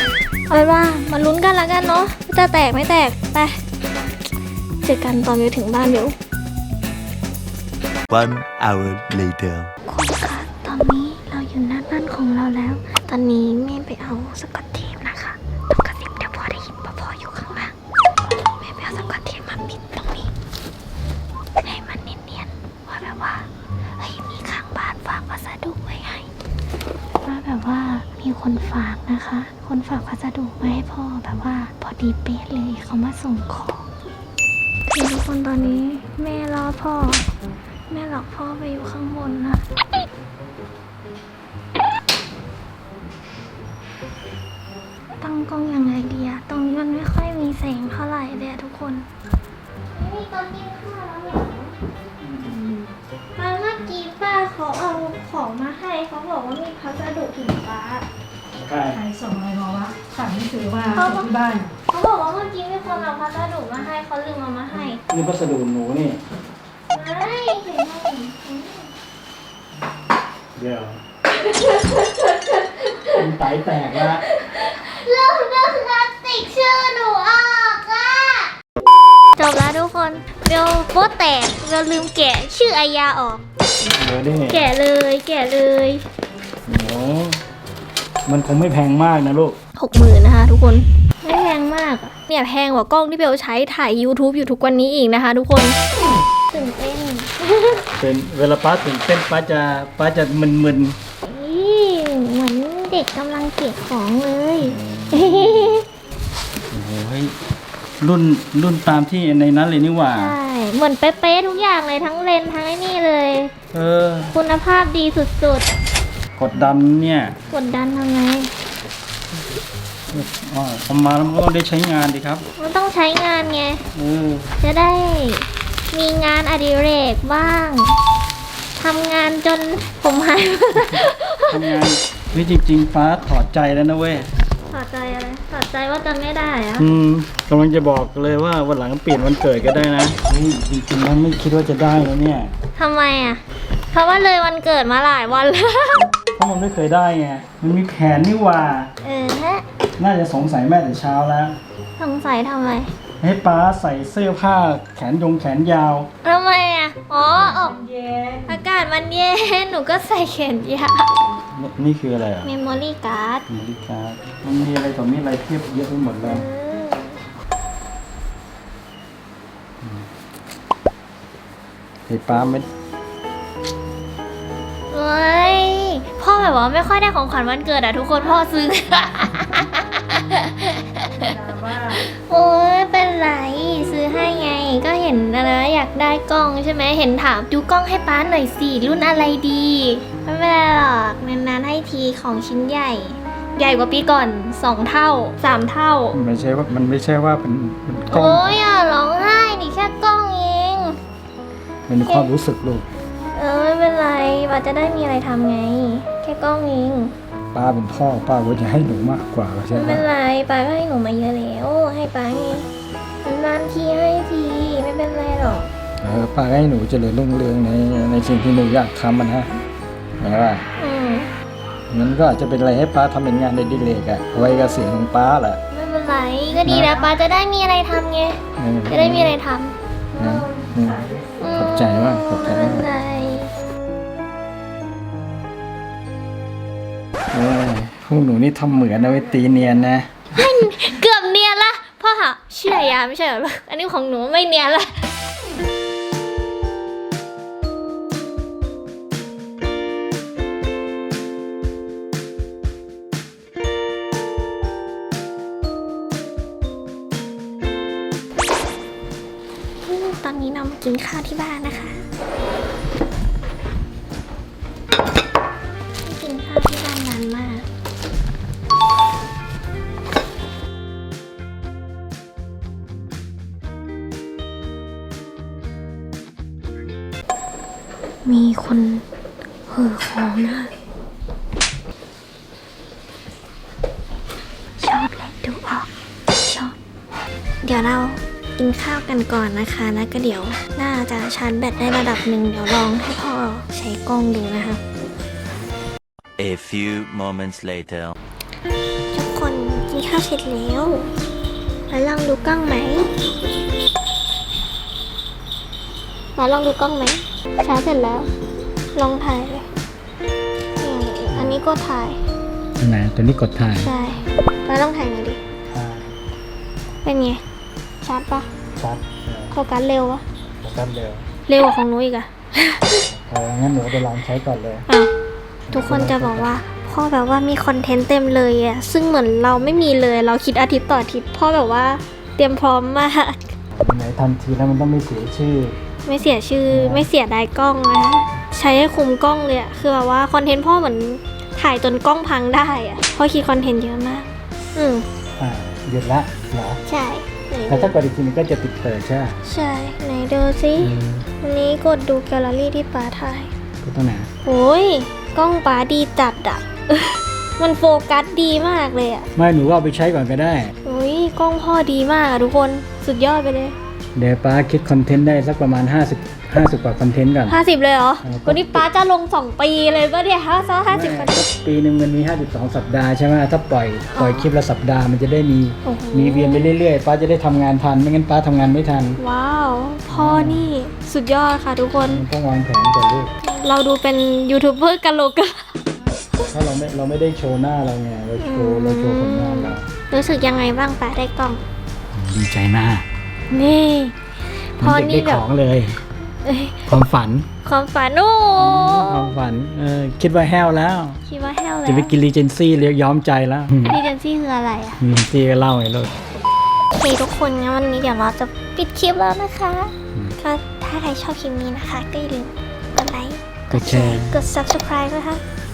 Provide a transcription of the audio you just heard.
เอาเป็นว่ามาลุ้นกันละกันเนาะจะแตกไม่แตกไปเจอกันตอนเบลถึงบ้านเบล One hour later. ของเราแล้ว ตอนนี้แม่ไปเอาสกอตเทปนะคะต้องกระซิบเดี๋ยวพอได้ยินเพราะพ่ออยู่ข้างล่างแม่ไปเอาสกอตเทปมาปิดตรงนี้ ให้มันเนียนๆว่าแบบว่าเฮ้ยมีข้างบ้านฝากพัสดุไว้ให้ว่าแบบว่ามีคนฝากนะคะ คนฝากพัสดุไว้ให้พ่อแบบว่าพอดีเป๊ะเลยเขามาส่งของคือทุกคนตอนนี้แม่รอพ่อแม่หลอกพ่อไปอยู่ข้างบนนะ ตั้งกล้องยังไงดีอะตรงนี้มันไม่ค่อยมีแสงเท่าไหร่เลยอะทุกคน ไม่มีตอนกินข้าวแล้วเนี่ยมาเมื่อกี้ป้าเขาเอาของมาให้เขาบอกว่ามีพัสดุถึงป้า ใช่ใครส่งอะไรมาวะสั่งหนังสือมาเขาส่งที่บ้านเขาบอกว่าเมื่อกี้มีคนเอาพัสดุมาให้เขาลืมเอามาให้นี่พัสดุหนูนี่ ไม่เห็นไหมเดี๋ยวมันไตแตกแล้ว เริ่มเรื่องพลาสติกชื่อหนูออกอะจบแล้วทุกคนเบลโป๊ะแตกเบลลืมแกะชื่ออายาออก เดี๋ยวนี่แกะเลยแกะเลยโอ้มันคงไม่แพงมากนะลูก หกหมื่นนะคะทุกคนไม่แพงมากอะเนี่ยแพงกว่ากล้องที่เบลใช้ถ่าย YouTube อยู่ทุกวันนี้อีกนะคะ ทุกคนตื่นเต้นเป็นเวลาป้าตื่นเต้นป้าจะป้าจะมึนนี่เหมือน เด็กกำลังเก็บของเลยๆโอ้โหเฮ้ยรุ่นรุ่นตามที่ในนั้นเลยนี่หว่า ใช่เหมือนเป๊ะๆทุกอย่างเลยทั้งเลนส์ทั้งไอ้นี่เลย เออ คุณภาพดีสุดกดดันเนี่ยๆ กดดันทำไง อ๋อทำมาแล้วมันก็ต้องได้ใช้งานดีครับ มันต้องใช้งานไง เออ จะได้มีงานอดิเรกบ้างทำงานจนผมหาย ทำงาน เฮ้ยจริง ๆ ฟ้าถอดใจแล้วนะเว้ย ถอดใจอะไรถอดใจว่าจะไม่ได้อะอืมกำลังจะบอกเลยว่าวันหลังเปลี่ยนวันเกิดก็ได้นะเฮ้ยจริงๆแล้วไม่คิดว่าจะได้แล้วเนี่ย ทำไมอะเพราะว่าเลยวันเกิดมาหลายวันแล้ว เพราะมันไม่เคยได้ไง มันมีแผนนี่หว่า เออฮะน่าจะสงสัยแม่แต่เช้าแล้ว สงสัยทำไมให้ป้าใส่เสื้อผ้าแขนยงแขนยาว ทำไมอะอ๋อออกเย็นอากาศมันเย็นหนูก็ใส่แขนยาว นี่คืออะไรอะเมมโมรี่การ์ดนาฬิกามันมีอะไรต่อมีอะไรเทียบเยอะไปหมดเลยไอ้ป้าไม่เฮ้ยพ่อแบบว่าไม่ค่อยได้ของขวัญวันเกิดอะทุกคนพ่อซื้อว่าโอ้ยเป็นไรซื้อให้ไง ก็เห็นอะไรอยากได้กล้องใช่ไหมเห็นถามดูกล้องให้ป้าหน่อยสิรุ่นอะไรดี ไม่เป็นไรหรอกนานๆให้ ทีของชิ้นใหญ่ ใหญ่กว่าปีก่อนสองเท่าสามเท่าไม่ใช่ว่ามันไม่ใช่ว่าเป็นเป็นกล้องโอ้ยอย่าร้องไห้ดิแค่กล้องเองเป็นความรู้สึกลูกเออไม่เป็นไรป้าจะได้มีอะไรทำไง แค่กล้องเองป้าเป็นพ่อป้าก็จะให้หนูมากกว่าใช่ไม่ไหมเป็นไรป้าก็ให้หนูมาเยอะแล้ว ให้ป้าไงนานๆทีให้ที ไม่เป็นไรหรอก เออป้าให้หนูเจริญรุ่งเรืองในในสิ่งที่หนูอยากทำมันฮะไหนว่าอืม งั้นก็อาจจะเป็นอะไรให้ป้าทำเป็นงานในดิเลกอะไว้กับเสียงของป้าแหละไม่เป็นไรก็ดีแล้วป้าจะได้มีอะไรทำไงเออจะได้มีอะไรทนะอืมำขอบใจมากขอบใจไม่มาเป็กนไรเออพวกหนูนี่ทำเหมือนนะไว้ตีเนียนนะ เกือบเนียนละพ่อค่ะเชื่อยาไม่ใช่เหรอลูกอันนี้ของหนูไม่เนียนละ กินข้าวที่บ้านนะคะไม่กินข้าวที่บ้านนานมาก มีคนเห่อของนะชอบเลยดูออก ชอบ เดี๋ยวเรา กินข้าวกันก่อนนะคะแล้วก็เดี๋ยว น่าจะชาร์จแบตได้ระดับหนึ่งเดี๋ยวลองให้พ่อใช้กล้องดูนะคะ A few moments later. ทุกคนกินข้าวเสร็จแล้วมาลองดูกล้องไหมมาลองดูกล้องไหมชาร์จเสร็จแล้ว ลองถ่ายเลยนี่อันนี้ก็ถ่ายไหนตัวนี้กดถ่าย ใช่มาลองถ่ายหน่อยดิเป็นไง ชัดปะชัดโฟกัสเร็ววะโฟกัสเร็ว เร็วกว่าของหนูอีกอะเอองั้นหนูไปลองใช้ก่อนเลยอ้าวทุกคนจะบอกว่า พ่อแบบว่ามีคอนเทนต์เต็มเลยอะซึ่งเหมือนเราไม่มีเลย เราคิดอาทิตย์ต่ออาทิตย์ พ่อแบบว่าเตรียมพร้อมมากไหนทำทีแล้วมันต้องไม่เสียชื่อ ไม่เสียชื่อ ไม่เสียดายกล้องนะ ใช้ให้คุ้มกล้องเลยอะคือแบบว่าคอนเทนต์พ่อเหมือนถ่ายจนกล้องพังได้อะพ่อคิดคอนเทนต์เยอะมาก อืมอ่าหยุดละเหรอ ใช่ ไหนแล้วถ้ากดอีกทีมันก็จะติดเปิดใช่ไหมใช่ ไหนดูสิวันนี้กดดูแกลเลอรี่ที่ป้าถ่ายก็ต้องไหนโอ้ยกล้องป้าดีจัดอะมันโฟกัสดีมากเลยอะไม่หนูก็เอาไปใช้ก่อนก็ได้ โอ้ยกล้องพ่อดีมากอะทุกคน สุดยอดไปเลย เดี๋ยวป้าคิดคอนเทนต์ได้สักประมาณ 50 50 กว่าคอนเทนต์ก่อน50เลยเหรอเออวันนี้ป้าจะลง2ปีเลยปะเนี่ยห้าซ้อห้าสิบไม่กัน ก็ปีหนึ่งมันมี 52 สัปดาห์ใช่ไหมถ้าปล่อยปล่อยคลิปละสัปดาห์มันจะได้มีโอ้โห มีเวียนไปเรื่อยๆป้าจะได้ทำงานทัน ไม่งั้นป้าทำงานไม่ทันว้าว พ่อนี่สุดยอดค่ะทุกคนต้องวางแผนก่อนลูกเราดูเป็นยูทูบเบอร์กันโลกะถ้าเราไม่เราไม่ได้โชว์หน้าเราไงเราโชว์เราโชว์ผลงานเรารู้สึกยังไงบ้างป้าได้กล้อง ดีใจมากนี่ พ่อมันเด็กนี่ได้แบขบองเลยเอ้ย ความฝัน ความฝันโอ้ความฝัน เออ คิดว่าแห้วแล้ว คิดว่าแห้วแล้วจะไปกินรีเจนซี่เรียกย้อมใจแล้วดีเจนซี่คืออะไรอะรีเจนซี่ก็เล่าไงลูกโอเคทุกคนงั้นวันนี้เดี๋ยวเราจะปิดคลิปแล้วนะคะอืมก็ถ้าใครชอบคลิปนี้นะคะก็อย่าลืมกดไลค์ กดแชร์ กด subscribe นะคะ